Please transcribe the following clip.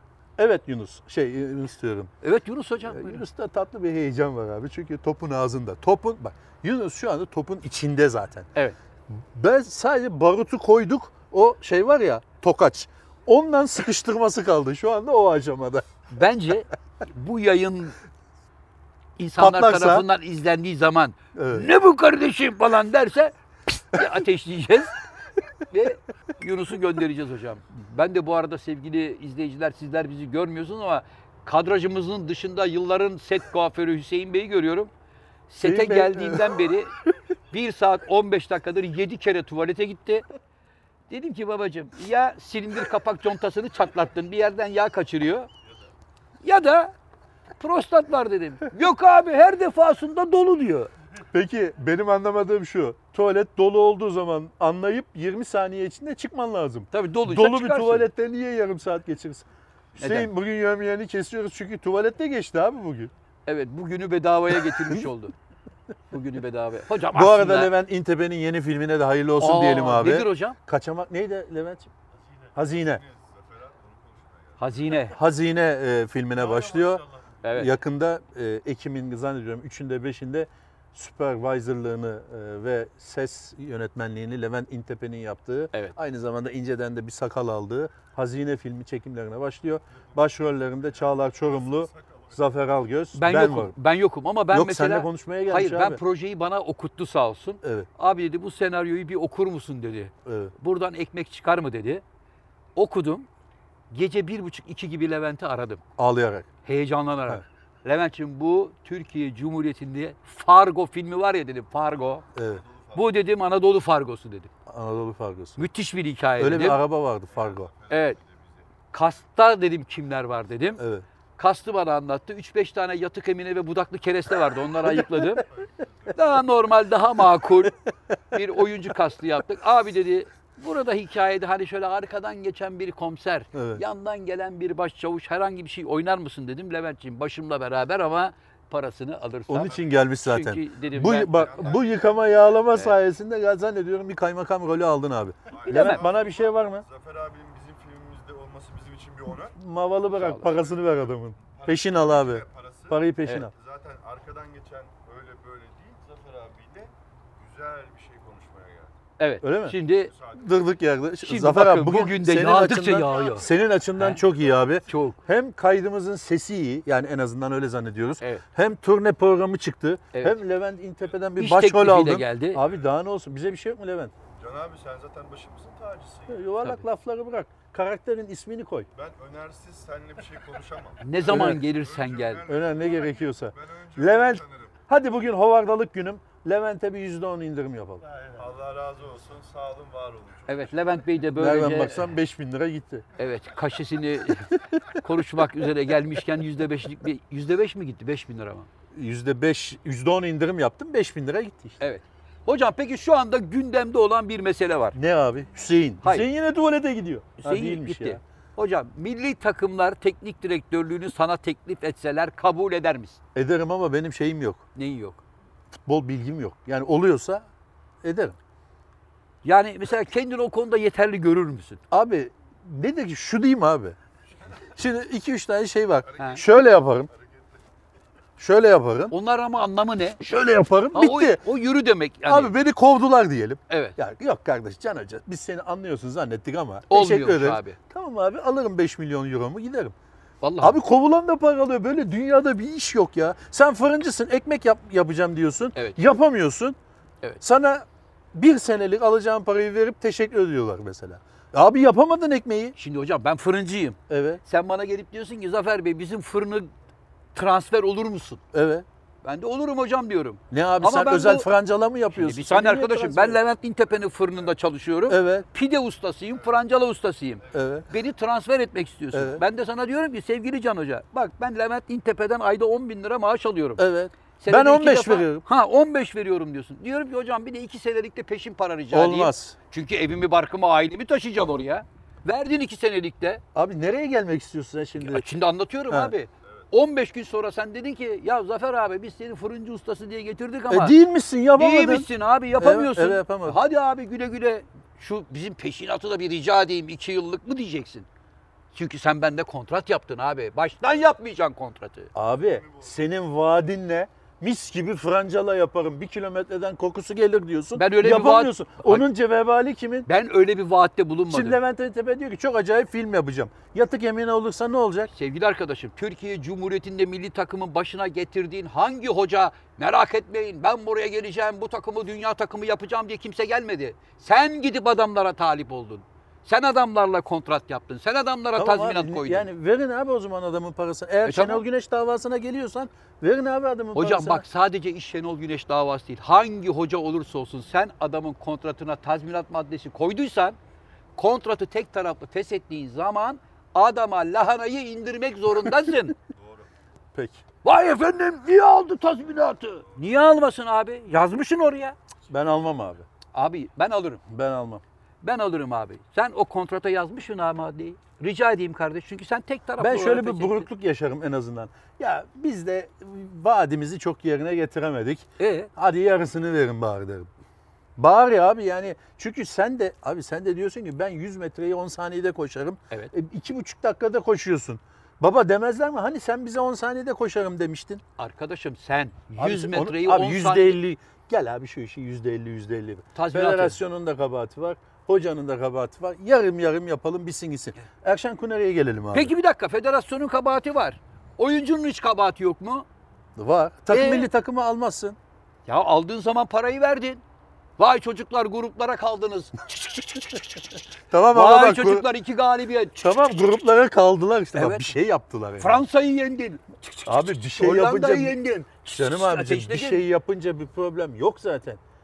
Evet Yunus. Şey Yunus diyorum. Evet Ee, Yunus hocam. Ya buyurun. Ee, Yunus'ta tatlı bir heyecan var abi. Çünkü topun ağzında. Topun bak Yunus şu anda topun içinde zaten. Evet. Ben sadece barutu koyduk. O şey var ya tokaç. Ondan sıkıştırması kaldı. Şu anda o aşamada. Bence bu yayın insanlar Patlarsa- tarafından izlendiği zaman Evet. ne bu kardeşim falan derse pist diye ateşleyeceğiz ve Yunus'u göndereceğiz hocam. Ben de bu arada sevgili izleyiciler sizler bizi görmüyorsunuz ama kadrajımızın dışında yılların set kuaförü Hüseyin Bey'i görüyorum. Sete Hüseyin Bey- geldiğinden beri 1 saat 15 dakikadır 7 kere tuvalete gitti. Dedim ki babacığım ya silindir kapak contasını çatlattın bir yerden yağ kaçırıyor ya da prostat var dedim. Yok abi her defasında dolu diyor. Peki benim anlamadığım şu. Tuvalet dolu olduğu zaman anlayıp 20 saniye içinde çıkman lazım. Tabii doluysa Dolu bir çıkarsın. tuvalette niye yarım saat geçirsin? Hüseyin Neden? bugün yövmiyeni kesiyoruz çünkü tuvalette geçti abi bugün. Evet bugünü bedavaya getirmiş oldu. Bugünü bedava. Hocam Bu aslında... arada Levent İntepe'nin yeni filmine de hayırlı olsun Aa, diyelim abi. Nedir hocam? Kaçamak neydi Levent'ciğim? Hazine. Hazine. Hazine e, filmine başlıyor. Evet. Yakında e, Ekim'in zannediyorum 3'ünde 5'inde supervisorlığını e, ve ses yönetmenliğini Levent İntepe'nin yaptığı, Evet. aynı zamanda İnce'den de bir sakal aldığı Hazine filmi çekimlerine başlıyor. Başrollerinde Çağlar Çorumlu, Zafer Algöz, ben, ben, yokum. varım. Ben yokum ama ben Yok mesela seninle konuşmaya gelmiş Hayır şey abi. ben projeyi bana okuttu sağ olsun. Evet, Abi dedi bu senaryoyu bir okur musun dedi. evet. Buradan ekmek çıkar mı dedi. Okudum. Gece bir buçuk iki gibi Levent'i aradım. Ağlayarak. Heyecanlanarak. Levent'ciğim bu Türkiye Cumhuriyeti'nde Fargo filmi var ya dedim Fargo. Evet. Bu dedim Anadolu Fargosu dedim. Anadolu Fargosu. Müthiş bir hikaye Öyle bir dedim. araba vardı Fargo. Evet. Kasta dedim kimler var dedim. Evet. Kastı bana anlattı. 3-5 tane yatık emine ve budaklı kereste vardı. Onları ayıkladım. daha normal, daha makul bir oyuncu kastı yaptık. Abi dedi Burada hikayede hani şöyle arkadan geçen bir komiser, Evet. yandan gelen bir başçavuş herhangi bir şey oynar mısın dedim Levent'ciğim başımla beraber ama parasını alırsam. Onun için gelmiş zaten. Çünkü dedim bu ben- bak bu yıkama yağlama sayesinde ya zannediyorum bir kaymakam rolü aldın abi. Levent bana bir şey var mı? Zafer abinin bizim filmimizde olması bizim için bir onur. Mavalı Sağ ol. bırak parasını ver adamın. Peşin al abi. Parası Parayı peşin Evet. al. zaten arkadan geçen öyle böyle değil. Zafer abiyle güzel bir şey konuşmaya geldi. Evet. Öyle mi? Şimdi Müsaade. Dırdık yerde. Ş- Şimdi Zafer abi bakın, bugün, bugün de de senin yağdıkça açından, yağıyor. Senin açından He. çok iyi abi. çok Hem kaydımızın sesi iyi yani en azından öyle zannediyoruz. Evet. Hem turne programı çıktı. Evet. Hem Levent İntepe'den bir İş başrol teklifiyle aldın. geldi. Abi daha ne olsun bize bir şey yok mu Levent? Can abi sen zaten başımızın tacısın. ya. Yuvarlak Tabii. lafları bırak. Karakterin ismini koy. Ben önersiz seninle bir şey konuşamam. ne zaman Evet. gelirsen Önce gel. öner- Öner ne gerekiyorsa. Ben önce Levent tanırım. hadi bugün hovardalık günüm. Levent'e bir %10 indirim yapalım. Allah razı olsun. Sağ olun, var olun. Çok Evet Levent Bey de Nereden böylece baksan 5000 lira gitti. evet kaşesini konuşmak üzere gelmişken yüzde beşlik bir yüzde beş mi gitti? Beş bin lira mı? %5, %10 indirim yaptım 5000 lira gitti işte. Evet. Hocam peki şu anda gündemde olan bir mesele var. Ne abi? Hüseyin. Hayır. Hüseyin yine tuvalete gidiyor. Ha, Hüseyin değilmiş gitti. ya. Hocam milli takımlar teknik direktörlüğünü sana teklif etseler kabul eder misin? Ederim ama benim şeyim yok. Neyi yok? Futbol bilgim yok. Yani oluyorsa ederim. Yani mesela kendini o konuda yeterli görür müsün? Abi nedir ki şu diyeyim abi. Şimdi iki üç tane şey var. Ha. Şöyle yaparım. Şöyle yaparım. Onlar ama anlamı ne? Şöyle yaparım. Ha, o, Bitti. o yürü demek yani. Abi beni kovdular diyelim. evet. Ya yok kardeş Can Hoca biz seni anlıyorsun zannettik ama Olmuyormuş teşekkür ederiz. abi. Tamam abi alırım 5 milyon euromu giderim. Vallahi Abi kovulan da para alıyor. Böyle dünyada bir iş yok ya. Sen fırıncısın ekmek yap, yapacağım diyorsun. Evet. Yapamıyorsun. Evet. Sana bir senelik alacağın parayı verip teşekkür ediyorlar mesela. Abi yapamadın ekmeği. şimdi hocam ben fırıncıyım. Evet. Sen bana gelip diyorsun ki Zafer Bey bizim fırını transfer olur musun? Evet. Ben de olurum hocam diyorum. Ne abi Ama sen ben özel bu- francala mı yapıyorsun? Şimdi bir saniye Sen niye arkadaşım Hani transfer- ben Levent Dintepe'nin fırınında çalışıyorum. Evet. Pide ustasıyım, francala ustasıyım. Evet. Beni transfer etmek istiyorsun. Evet. Ben de sana diyorum ki sevgili Can Hoca bak ben Levent Dintepe'den ayda 10 bin lira maaş alıyorum. Evet. Senede ben iki 15 defa- veriyorum. Ha 15 veriyorum diyorsun. Diyorum ki hocam bir de 2 senelik de peşin para rica edeyim. Olmaz. Çünkü evimi, barkımı, ailemi taşıyacağım oraya. Verdin 2 senelikte. Abi nereye gelmek istiyorsun sen şimdi? Ya şimdi anlatıyorum Ha. abi. 15 gün sonra sen dedin ki ya Zafer abi biz seni fırıncı ustası diye getirdik ama E, değil misin yapamadın? değilmişsin abi yapamıyorsun. Evet, evet, yapamadım. Hadi abi güle güle şu bizim peşinatı da bir rica edeyim 2 yıllık mı diyeceksin. Çünkü sen bende kontrat yaptın abi. Baştan yapmayacaksın kontratı. Abi senin vaadinle mis gibi francala yaparım. Bir kilometreden kokusu gelir diyorsun. Ben öyle bir Yapamıyorsun. vaat- Onun cevabı kimin? Ben öyle bir vaatte bulunmadım. Şimdi Levent Entepe diyor ki çok acayip film yapacağım. Yatık emine olursa ne olacak? Sevgili arkadaşım, Türkiye Cumhuriyeti'nde milli takımın başına getirdiğin hangi hoca merak etmeyin ben buraya geleceğim bu takımı dünya takımı yapacağım diye kimse gelmedi. Sen gidip adamlara talip oldun. Sen adamlarla kontrat yaptın. Sen adamlara Tamam tazminat abi, koydun. Yani verin abi o zaman adamın parasını. Eğer E, Şenol tamam. Güneş davasına geliyorsan verin abi adamın Hocam parasını. bak sadece iş Şenol Güneş davası değil. Hangi hoca olursa olsun sen adamın kontratına tazminat maddesi koyduysan kontratı tek taraflı feshettiğin zaman adama lahanayı indirmek zorundasın. Peki. Vay efendim niye aldı tazminatı? Niye almasın abi? Yazmışsın oraya. Ben almam abi. Abi ben alırım. Ben almam. Ben alırım abi. Sen o kontrata yazmışsın ama değil. Rica edeyim kardeş. Çünkü sen tek taraflı Ben şöyle olarak bir feshettin. burukluk yaşarım en azından. Ya biz de vaadimizi çok yerine getiremedik. Ee, Hadi yarısını verin bari derim. Bari abi yani çünkü sen de abi sen de diyorsun ki ben 100 metreyi 10 saniyede koşarım. Evet. E, iki buçuk dakikada koşuyorsun. Baba demezler mi? Hani sen bize 10 saniyede koşarım demiştin. arkadaşım sen Abi 100 sen onu- metreyi abi 10 %50 saniye- gel abi şu işi %50 %50. Tazminat Federasyonun da kabahati var. Hocanın da kabahati var. Yarım yarım yapalım bitsin gitsin. Erşen Kuneri'ye gelelim abi. Peki bir dakika federasyonun kabahati var. Oyuncunun hiç kabahati yok mu? Var. Takım Ee? milli takımı almazsın. Ya aldığın zaman parayı verdin. Vay çocuklar gruplara kaldınız. Tamam ama Vay bak. gru- çocuklar iki galibiyet. Tamam gruplara kaldılar işte. Bak, Evet. bir şey yaptılar. Yani. Fransa'yı yendin. Abi bir şey yapınca Hollanda'yı yendin. canım abicim bir Ateşledin. şey yapınca bir problem yok zaten.